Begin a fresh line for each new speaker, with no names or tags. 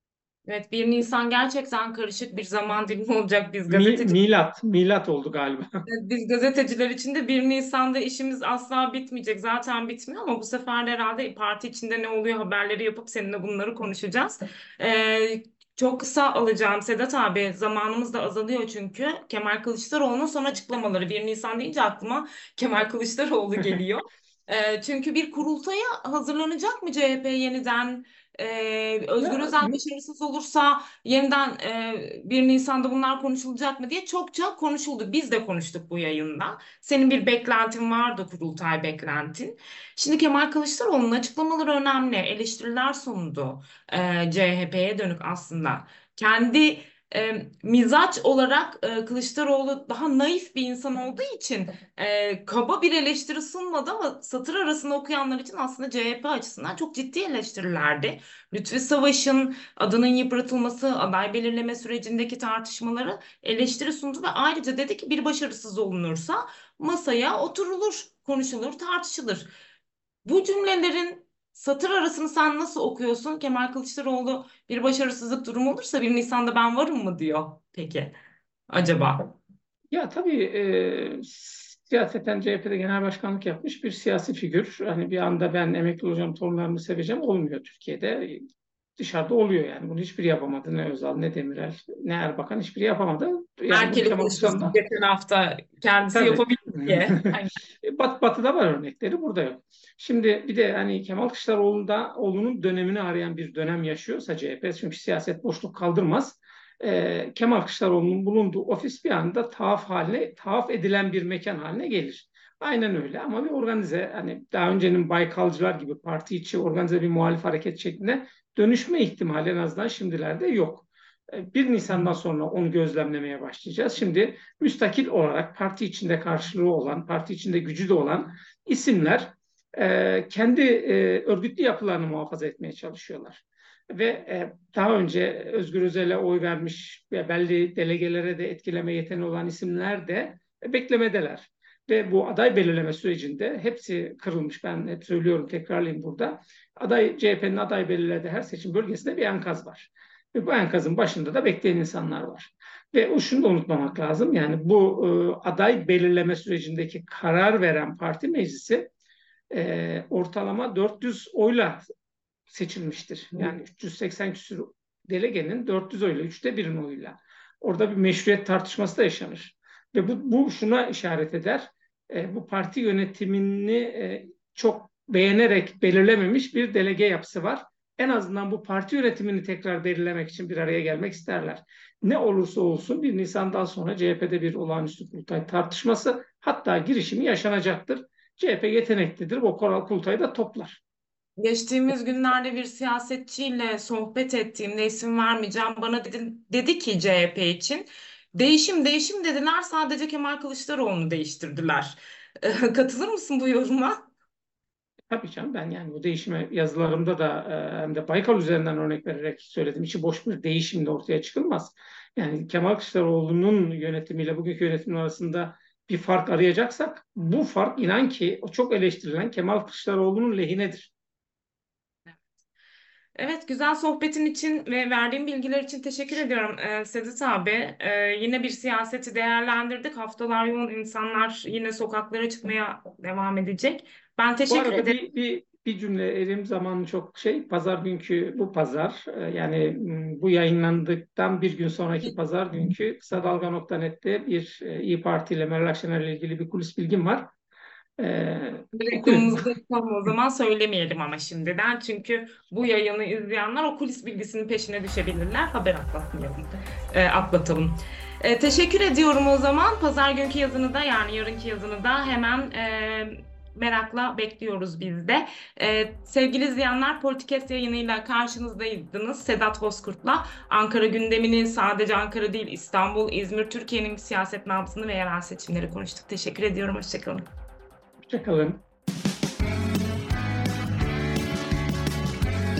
Evet 1 Nisan gerçekten karışık bir zaman dilimi olacak biz
Mi,
gazeteci
milat, milat oldu galiba.
biz gazeteciler için de 1 Nisan'da işimiz asla bitmeyecek. Zaten bitmiyor ama bu sefer de herhalde parti içinde ne oluyor haberleri yapıp seninle bunları konuşacağız. Ee, çok kısa alacağım Sedat abi. Zamanımız da azalıyor çünkü. Kemal Kılıçdaroğlu'nun son açıklamaları 1 Nisan deyince aklıma Kemal Kılıçdaroğlu geliyor. Ee, çünkü bir kurultaya hazırlanacak mı CHP yeniden? Ee, Özgür Özel başarısız olursa yeniden e, 1 Nisan'da bunlar konuşulacak mı diye çokça konuşuldu. Biz de konuştuk bu yayında. Senin bir beklentin vardı kurultay beklentin. Şimdi Kemal Kılıçdaroğlu'nun açıklamaları önemli. Eleştiriler sundu e, CHP'ye dönük aslında. Kendi e, mizaç olarak e, Kılıçdaroğlu daha naif bir insan olduğu için e, kaba bir eleştiri sunmadı ama satır arasında okuyanlar için aslında CHP açısından çok ciddi eleştirilerdi. Lütfi Savaş'ın adının yıpratılması, aday belirleme sürecindeki tartışmaları eleştiri sundu ve ayrıca dedi ki bir başarısız olunursa masaya oturulur, konuşulur, tartışılır. Bu cümlelerin satır arasını sen nasıl okuyorsun? Kemal Kılıçdaroğlu bir başarısızlık durumu olursa 1 Nisan'da ben varım mı diyor peki acaba?
Ya tabii e, siyaseten CHP'de genel başkanlık yapmış bir siyasi figür. Hani bir anda ben emekli olacağım, torunlarımı seveceğim olmuyor Türkiye'de. Dışarıda oluyor yani. Bunu hiçbiri yapamadı. Ne Özal, ne Demirel, ne Erbakan hiçbiri yapamadı. Yani bunu
Erkeli
Kemal
konuştuk
Kılıçdaroğlu
geçen hafta kendisi
Tabii.
yapabildi diye. Hani
Bat, batı'da var örnekleri, burada yok. Şimdi bir de hani Kemal Kılıçdaroğlu'nda oğlunun dönemini arayan bir dönem yaşıyorsa CHP, çünkü siyaset boşluk kaldırmaz. Ee, Kemal Kılıçdaroğlu'nun bulunduğu ofis bir anda tahaf haline, tahaf edilen bir mekan haline gelir. Aynen öyle ama bir organize, hani daha öncenin Baykalcılar gibi parti içi organize bir muhalif hareket şeklinde dönüşme ihtimali en azından şimdilerde yok. 1 Nisan'dan sonra onu gözlemlemeye başlayacağız. Şimdi müstakil olarak parti içinde karşılığı olan, parti içinde gücü de olan isimler e, kendi e, örgütlü yapılarını muhafaza etmeye çalışıyorlar. Ve e, daha önce Özgür Özel'e oy vermiş ve belli delegelere de etkileme yeteneği olan isimler de beklemedeler. Ve bu aday belirleme sürecinde hepsi kırılmış. Ben hep söylüyorum, tekrarlayayım burada. Aday CHP'nin aday belirlediği her seçim bölgesinde bir enkaz var. Ve bu enkazın başında da bekleyen insanlar var. Ve o şunu da unutmamak lazım. Yani bu e, aday belirleme sürecindeki karar veren parti meclisi e, ortalama 400 oyla seçilmiştir. Yani 380 küsur delegenin 400 oyla, üçte birin oyuyla. Orada bir meşruiyet tartışması da yaşanır. Ve bu, bu şuna işaret eder. E, bu parti yönetimini e, çok beğenerek belirlememiş bir delege yapısı var en azından bu parti yönetimini tekrar belirlemek için bir araya gelmek isterler. Ne olursa olsun 1 Nisan'dan sonra CHP'de bir olağanüstü kurultay tartışması hatta girişimi yaşanacaktır. CHP yeteneklidir. Bu koral kurultayı da toplar.
Geçtiğimiz günlerde bir siyasetçiyle sohbet ettiğimde isim vermeyeceğim bana dedi, dedi ki CHP için değişim değişim dediler sadece Kemal Kılıçdaroğlu'nu değiştirdiler. Katılır mısın bu yoruma?
Tabii canım ben yani bu değişime yazılarımda da hem de Baykal üzerinden örnek vererek söyledim. İçi boş bir değişim de ortaya çıkılmaz. Yani Kemal Kılıçdaroğlu'nun yönetimiyle bugünkü yönetimin arasında bir fark arayacaksak bu fark inan ki o çok eleştirilen Kemal Kılıçdaroğlu'nun lehinedir.
Evet, güzel sohbetin için ve verdiğim bilgiler için teşekkür ediyorum ee, Sedat abi. Ee, yine bir siyaseti değerlendirdik. Haftalar yoğun insanlar yine sokaklara çıkmaya devam edecek. Ben
Bu
teşekkür
arada
ederim.
bir, bir, bir cümle elim zamanı çok şey pazar günkü bu pazar e, yani bu yayınlandıktan bir gün sonraki pazar günkü kısa dalga.net'te bir e, İyi Parti ile Meral Akşener ile ilgili bir kulis bilgim var.
Reklamımızı o zaman söylemeyelim ama şimdiden. Çünkü bu yayını izleyenler o kulis bilgisinin peşine düşebilirler. Haber atlatmayalım. E, atlatalım. E, teşekkür ediyorum o zaman. Pazar günkü yazını da yani yarınki yazını da hemen e, merakla bekliyoruz biz de. Ee, sevgili izleyenler Politikes yayınıyla karşınızdaydınız. Sedat Bozkurt'la Ankara gündemini sadece Ankara değil İstanbul, İzmir, Türkiye'nin siyaset nabzını ve yerel seçimleri konuştuk. Teşekkür ediyorum. Hoşçakalın.
Hoşçakalın.